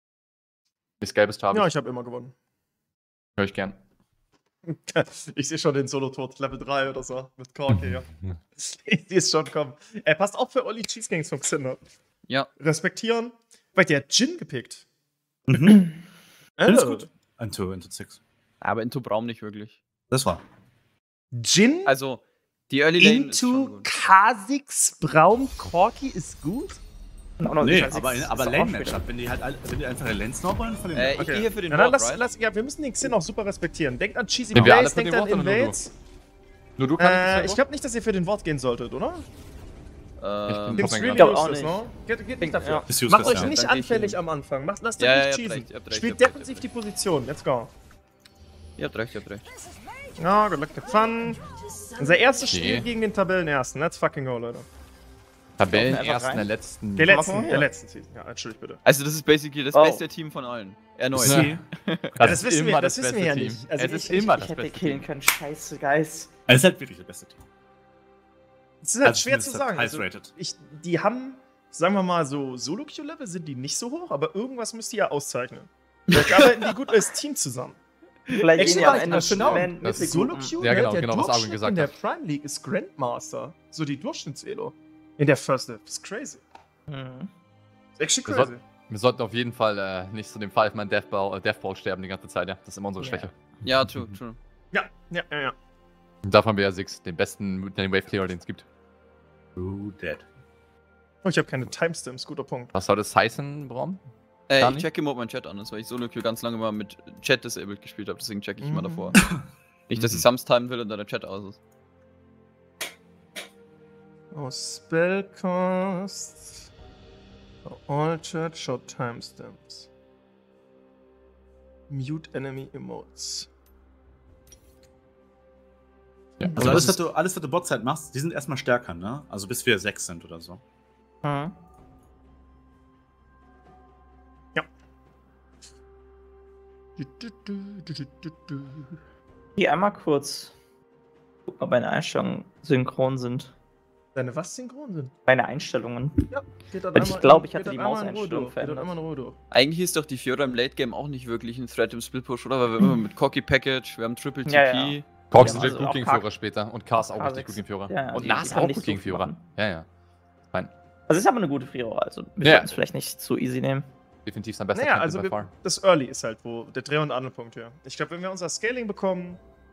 Bis gelbes habe Ja, ich. habe immer gewonnen. Höre ich gern. Ich sehe schon den Solo-Tod, Level 3 oder so, mit Corky, ja. Ich sehe es schon kommen. Er passt auch für Olli Cheesegangs vom Xander. Ja. Respektieren. Weil der hat Jin gepickt. Mhm. Äh, Das ist gut. Into, into six. Aber into Braum nicht wirklich. Das war. Jin Also, die Early Lane into. Kha'Zix Braum Corky ist gut? Noch Nee, aber, aber Lane-Matchup, wenn die halt wenn die einfach eine Lane-Snow wollen, von den Äh, ich Okay. gehe hier für den Ja, Ward, lass, right? lass, ja, wir müssen den Xin auch super respektieren. Denkt an Cheesy alle Plays, denkt den an nur du? Invades. Nur du kannst Äh, ich glaube nicht, dass ihr für den Wort gehen solltet, oder? Ähm, Gibt's Top really Lane glaub auch useless, nicht. ne? Geht, geht nicht Ja. dafür. Ist Macht euch ja. nicht ich anfällig am Anfang. Macht, lasst Ja, euch ja, nicht habt cheesen. recht, Spielt defensiv die Position. Let's go. ihr habt recht, ihr habt recht. Ja, good luck, good fun. Unser erstes Okay. Spiel gegen den Tabellenersten. Let's fucking go, Leute. Tabellen Einfach erst in rein. der letzten. Der letzten, der letzten Season. Ja, entschuldigt bitte. Also, das ist basically das Oh. beste Team von allen. Erneut. Ja. Ja, Das, das wissen wir- das das, wissen wir ja Team. nicht. Also es ich- ist ich- immer Ich das hätte beste killen Team. können. Scheiße, Guys. Es ist halt wirklich das beste Team. Es ist halt Also schwer zu sagen. Also, rated. ich, die haben, sagen wir mal, so Solo-Q-Level sind die nicht so hoch, aber irgendwas müsst ihr ja auszeichnen. Vielleicht arbeiten die gut als Team zusammen. Vielleicht Echt gehen die am Ende stimmt. Man Das ist Gruppen. Solo-Q, Ja, genau, der genau, was Armin Durchschnitt gesagt in der. Prime League ist Grandmaster. So die Durchschnittselo. In der First League. Das ist crazy. Mhm. Das ist actually crazy. Wir sollten auf jeden Fall äh, nicht zu dem Five-Man Deathball, äh, Deathball sterben die ganze Zeit, ja. Das ist immer unsere Ja. Schwäche. Ja, true, true. Ja, ja, ja, ja. Und dafür haben wir ja Six, den besten den Wave Clearer, den es gibt. True dead. Oh, ich habe keine Timestamps, guter Punkt. Was soll das heißen, Braum? Äh, Dani? ich checke immer, ob mein Chat an ist, weil ich Solo Queue ganz lange mal mit Chat disabled gespielt habe, deswegen checke ich immer Mhm. davor. Nicht, dass ich Mhm. Sums timen will und dann der Chat aus ist. Oh, Spellcast. All Chat Shot Timestamps. Mute Enemy Emotes. Ja, Also Aber alles, das was du, alles, was du Botzeit machst, die sind erstmal stärker, ne? Also bis wir sechs sind oder so. Mhm. Hier einmal kurz gucken, ob meine Einstellungen synchron sind. Deine was synchron sind? Meine Einstellungen. Geht dann Weil ich einmal glaub, in- ich hatte die Mauseinstellung verändert. Eigentlich ist doch die Fiora im Late Game auch nicht wirklich ein Threat im Split Push, oder? Weil wir immer mit Cocky Package, wir haben Triple TP. Ja, ja. Ja, ist also gut gegen Führer später und Kars auch richtig K6. gut gegen Führer. Ja, ja, und Nas auch gut gegen Führer. Ja, ja. Also ist aber eine gute Friere, also wir Ja. sollten es vielleicht nicht zu easy nehmen. Definitiv sein bester Naja, Champion also by wir, far. das Early ist halt wo der Dreh- und Angelpunkt hier. Ich glaube, wenn wir unser Scaling bekommen,